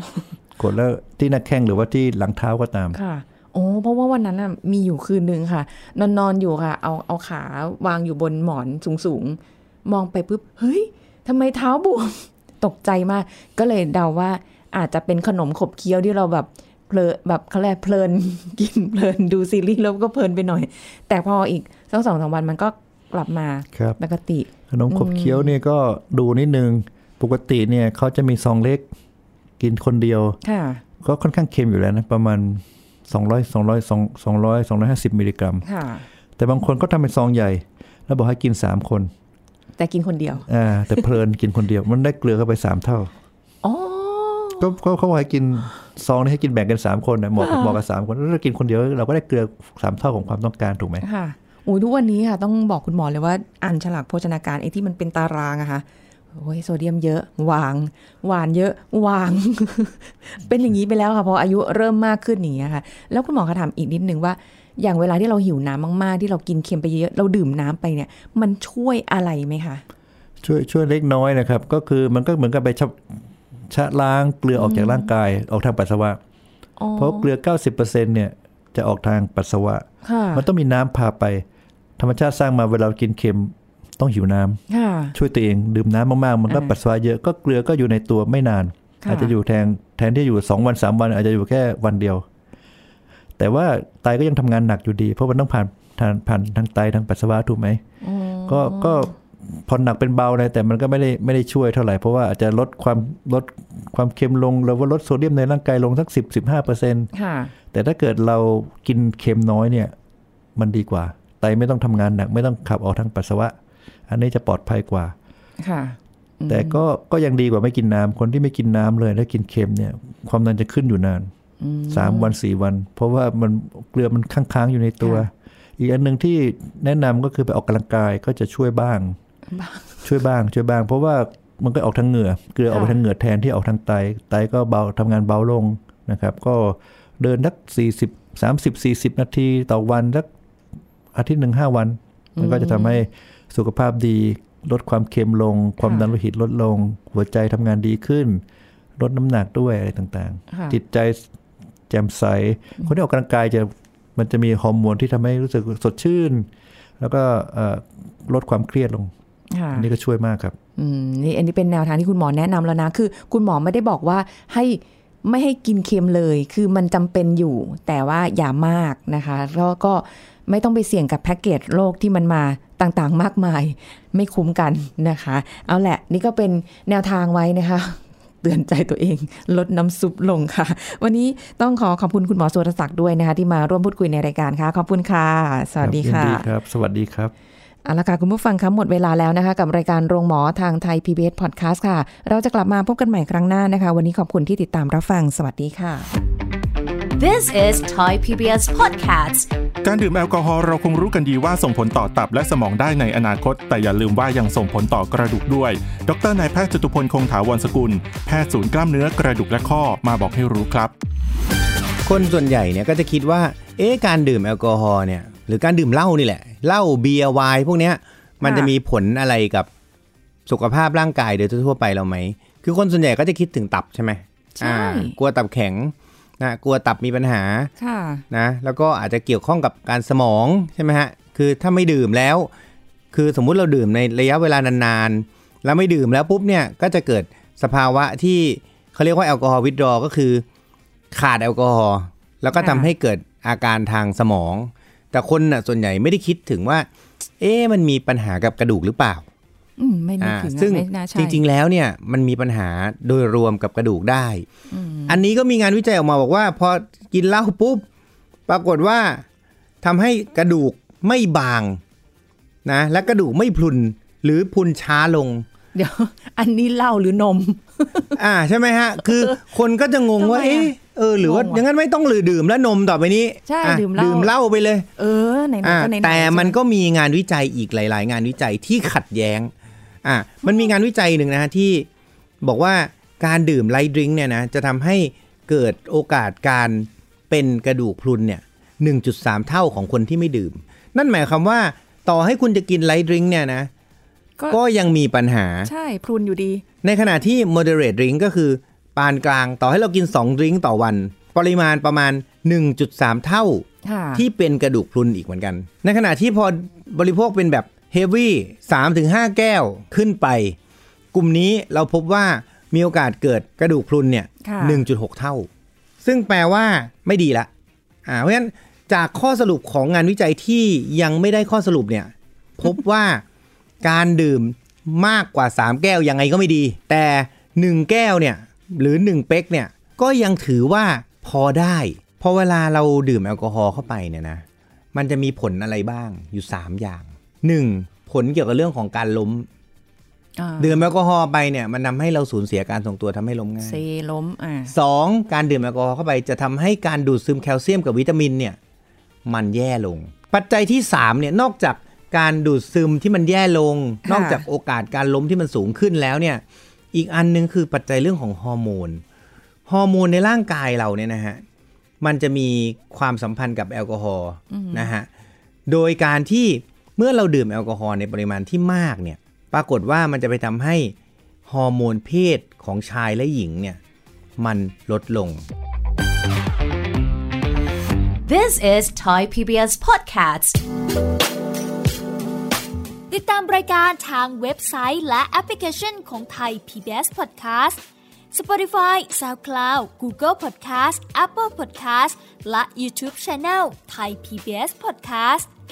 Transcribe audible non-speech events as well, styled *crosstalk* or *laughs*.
*laughs* กดแล้วที่หน้าแข้งหรือว่าที่หลังเท้าก็ตาม ค่ะ โอ้เพราะว่าวันนั้นน่ะมีอยู่คืนนึงค่ะ นอนนอนอยู่ค่ะ เอาเอาขาวางอยู่บนหมอนสูงๆ มองไปปุ๊บ เฮ้ยทำไมเท้าบวม *laughs* ตกใจมาก ก็เลยเดาว่าอาจจะเป็นขนมขบเคี้ยวที่เราแบบเพลอแบบเขาเรียกเพลิน *laughs* กินเพลินดูซีรีส์แล้วก็เพลินไปหน่อย แต่พออีกสักสองสามวันมันก็กลับมา ครับ ปกติ ขนมขบเคี้ยวเนี่ยก็ดูนิดนึงปกติเนี่ยเขาจะมีซองเล็กกินคนเดียว ค่ะ ก็ค่อนข้างเค็มอยู่แล้วนะ ประมาณ 200 200 200 250มิลลิกรัม ค่ะ แต่บางคนก็ทำเป็นซองใหญ่ แล้วบอกให้กิน 3 คน แต่กินคนเดียว อ่าแต่เพลิน กินคนเดียว มันได้เกลือเข้าไป 3 เท่า อ๋อ ก็ก็เขาบอกให้กินซองนี่ให้กินแบ่งกัน 3 คนนะเหมาะกับเหมาะกับ 3 คนแล้วเรากินคนเดียวเราก็ได้เกลือ 3 เท่าของความต้องการถูกไหม ค่ะโอ้ยทุกวันนี้ค่ะต้องบอกคุณหมอเลยว่าอ่านฉลากโภชนาการไอ้ที่มันเป็นตารางอะค่ะ โอ้ยโซเดียมเยอะ หวางหวานเยอะหวาง *laughs* เป็นอย่างนี้ไปแล้วค่ะเพออายุเริ่มมากขึ้นอย่างเงี้ยค่ะ แล้วคุณหมอคะถามอีกนิดนึงว่า อย่างเวลาที่เราหิวน้ำมากๆ ที่เรากินเค็มไปเยอะเราดื่มน้ำไปเนี่ย มันช่วยอะไรไหมคะ ช่วยช่วยเล็กน้อยนะครับ ก็คือมันก็เหมือนกับไปชอบ ชะล้างเกลือออกจากร่างกาย ออกทางปัสสาวะ อ๋อ เพราะเกลือ 90%เนี่ยจะออกทางปัสสาวะ ค่ะ มันต้องมีน้ำพาไป ธรรมชาติสร้างมาเวลากินเค็มต้องหิวน้ำ ค่ะ ช่วยตัวเองดื่มน้ำมากๆ มันก็ อ่า ปัสสาวะเยอะก็เกลือก็อยู่ในตัวไม่นาน ค่ะ อาจจะอยู่แทนแทนที่อยู่ 2 วัน 3 วัน อาจจะอยู่แค่วันเดียว แต่ว่าไตก็ยังทำงานหนักอยู่ดี เพราะมันต้องผ่านทางผ่านทางไตทางปัสสาวะถูกไหมก็ก็พอหนักเป็นเบาเลยแต่มันก็ไม่ได้ไม่ได้ช่วยเท่าไหร่ เพราะว่าอาจจะลดความลดความเค็มลงหรือว่าลดโซเดียมในร่างกายลงสัก10-15%เปอร์เซ็นต ค่ะ แต่ถ้าเกิดเรากินเค็มน้อยเนี่ย มันดีกว่า ไตไม่ต้องทำงานหนัก ไม่ต้องขับออกทางปัสสาวะ อันนี้จะปลอดภัยกว่า ค่ะ แต่ก็ก็ยังดีกว่าไม่กินน้ำคนที่ไม่กินน้ำเลยแล้วกินเค็มเนี่ย ความดันจะขึ้นอยู่นานสามวันสี่วัน เพราะว่ามันเกลือมันค้างๆอยู่ในตัว อีกอันหนึ่งที่แนะนำก็คือไปออกกำลังกายก็จะช่วยบ้าง ช่วยบ้างช่วยบ้าง เพราะว่ามันก็ออกทางเหงื่อ เกลือออกไป ค่ะ ทางเหงื่อแทนที่ออกทางไต ไตก็เบาทำงานเบาลงนะครับ ก็เดินสักสี่สิบสามสิบสี่สิบนาทีต่อวันสักอาทิตย์หนึ่งห้าวัน มันก็จะทำให้สุขภาพดี ลดความเค็มลง ความดันโลหิตลดลง หัวใจทำงานดีขึ้น ลดน้ำหนักด้วยอะไรต่าง ค่ะ ๆ จิตใจแจ่มใส คนที่ออกกำลังกายจะมันจะมีฮอร์โมนที่ทำให้รู้สึกสดชื่น แล้วก็เอ่อลดความเครียดลง ค่ะ อันนี้ก็ช่วยมากครับ อืมนี่อันนี้เป็นแนวทางที่คุณหมอแนะนำแล้วนะ คือ คุณหมอไม่ได้บอกว่าให้ไม่ให้กินเค็มเลย คือมันจำเป็นอยู่ แต่ว่าอย่ามากนะคะแล้วก็ไม่ต้องไปเสี่ยงกับแพ็กเกจโรคที่มันมาต่างๆ มากมาย ไม่คุ้มกันนะคะ เอาแหละ นี่ก็เป็นแนวทางไว้นะคะ *laughs* เตือนใจตัวเอง ลดน้ำซุปลงค่ะ วันนี้ต้องขอขอบคุณคุณหมอสุรศักดิ์ด้วยนะคะ ที่มาร่วมพูดคุยในรายการค่ะ ขอบคุณค่ะ สวัสดี ครับ ค่ะ ยินดีครับ สวัสดีครับ เอาละค่ะคุณผู้ฟังคะหมดเวลาแล้วนะคะ กับรายการโรงหมอทางไทย PBS Podcast ค่ะ เราจะกลับมาพบกันใหม่ครั้งหน้านะคะ วันนี้ขอบคุณที่ติดตามรับฟัง สวัสดีค่ะ This is Thai PBS Podcasts. การดื่มแอลกอฮอล์เราคงรู้กันดีว่าส่งผลต่อตับและสมองได้ในอนาคต แต่อย่าลืมว่ายังส่งผลต่อกระดูกด้วย ดรนายแพทย์จตุพลคงถาวรสกุล แพทย์ศูนย์กล้ามเนื้อกระดูกและข้อมาบอกให้รู้ครับ คนส่วนใหญ่เนี่ยก็จะคิดว่า เอ๊ะการดื่มแอลกอฮอล์เนี่ยหรือการดื่มเหล้านี่แหละเหล้าเบียร์ไวน์พวกเนี้ยมันจะมีผลอะไรกับสุขภาพร่างกายโดยทั่วๆไปเราไหม คือคนส่วนใหญ่ก็จะคิดถึงตับใช่ไหม ใช่ อ่ากลัวตับแข็งนะกลัวตับมีปัญหา ค่ะ นะแล้วก็อาจจะเกี่ยวข้องกับการสมองใช่ไหมฮะคือถ้าไม่ดื่มแล้ว คือสมมุติเราดื่มในระยะเวลานานๆ แล้วไม่ดื่มแล้วปุ๊บเนี่ยก็จะเกิดสภาวะที่เขาเรียกว่าแอลกอฮอล์วิดรอก็คือ ขาดแอลกอฮอล์แล้วก็ทำ ค่ะ ให้เกิดอาการทางสมอง แต่คนน่ะส่วนใหญ่ไม่ได้คิดถึงว่า เอ๊ะมันมีปัญหากับกระดูกหรือเปล่า อืมไม่นึก อ่า ถึงอะ ซึ่ง ไม่น่าใช่ จริงๆแล้วเนี่ยมันมีปัญหาโดยรวมกับกระดูกได้ อันนี้ก็มีงานวิจัยออกมาบอกว่า พอกินเหล้าปุ๊บปรากฏว่าทำให้กระดูกไม่บางนะและกระดูกไม่พรุนหรือพรุนช้าลง เดี๋ยว อันนี้เหล้าหรือนม อ่าใช่ไหมฮะ คือคนก็จะงงว่า ทำไมอะ เอ๊ะเออหรือว่า ง่วงอะ อย่างนั้นไม่ต้องหรือดื่มแล้วนมต่อไปนี้ ใช่ อ่ะ ดื่มเหล้า ดื่มเหล้าไปเลย เออไหน อ่ะ ๆก็ไหนๆ แต่มัน ใช่ไห ก็มีงานวิจัยอีกหลาย ๆ งานวิจัยที่ขัดแย้งอ่ะมันมีงานวิจัยหนึ่งนะฮะที่บอกว่าการดื่มไลท์ดริงก์เนี่ยนะจะทำให้เกิดโอกาสการเป็นกระดูกพรุนเนี่ย 1.3 เท่าของคนที่ไม่ดื่ม นั่นหมายความว่าต่อให้คุณจะกินไลท์ดริงก์เนี่ยนะก็ ก็ ยังมีปัญหา ใช่พรุนอยู่ดี ในขณะที่ moderate drink ก็คือ ปานกลางต่อให้เรากิน 2 drink ต่อวัน ปริมาณประมาณ 1.3 เท่า ค่ะ ที่เป็นกระดูกพรุนอีกเหมือนกัน ในขณะที่พอบริโภคเป็นแบบ heavy 3-5 แก้วขึ้นไป กลุ่มนี้เราพบว่ามีโอกาสเกิดกระดูกพรุนเนี่ย ค่ะ 1.6 เท่า ซึ่งแปลว่าไม่ดีละ อ่าเพราะฉะนั้นจากข้อสรุปของงานวิจัยที่ยังไม่ได้ข้อสรุปเนี่ย พบว่าการดื่มมากกว่า 3 แก้วยังไงก็ไม่ดี แต่ 1 แก้วเนี่ยหรือ 1 เป๊กเนี่ยก็ยังถือว่าพอได้ พอเวลาเราดื่มแอลกอฮอล์เข้าไปเนี่ยนะ มันจะมีผลอะไรบ้างอยู่ 3 อย่าง 1. ผลเกี่ยวกับเรื่องของการล้ม อ่า ดื่มแอลกอฮอล์ไปเนี่ยมันทำให้เราสูญเสียการทรงตัวทำให้ล้มง่าย เซล้มอ่า สองการดื่มแอลกอฮอล์เข้าไปจะทำให้การดูดซึมแคลเซียมกับวิตามินเนี่ยมันแย่ลง ปัจจัยที่3เนี่ยนอกจากการดูดซึมที่มันแย่ลง ค่ะ นอกจากโอกาสการล้มที่มันสูงขึ้นแล้วเนี่ยอีกอันหนึงคือปัจจัยเรื่องของฮอร์โมนฮอร์โมนในร่างกายเราเนี่ยนะฮะมันจะมีความสัมพันธ์กับแอลกอฮอล์นะฮะโดยการที่เมื่อเราดื่มแอลกอฮอล์ในปริมาณที่มากเนี่ยปรากฏว่ามันจะไปทำให้ ฮอร์โมนเพศ ของชายและหญิงเนี่ยมันลดลง This is Thai PBS Podcast. ติดตามรายการทางเว็บไซต์และแอปพลิเคชันของไทย PBS Podcast Spotify SoundCloud Google Podcast Apple Podcast และ YouTube Channel Thai PBS Podcast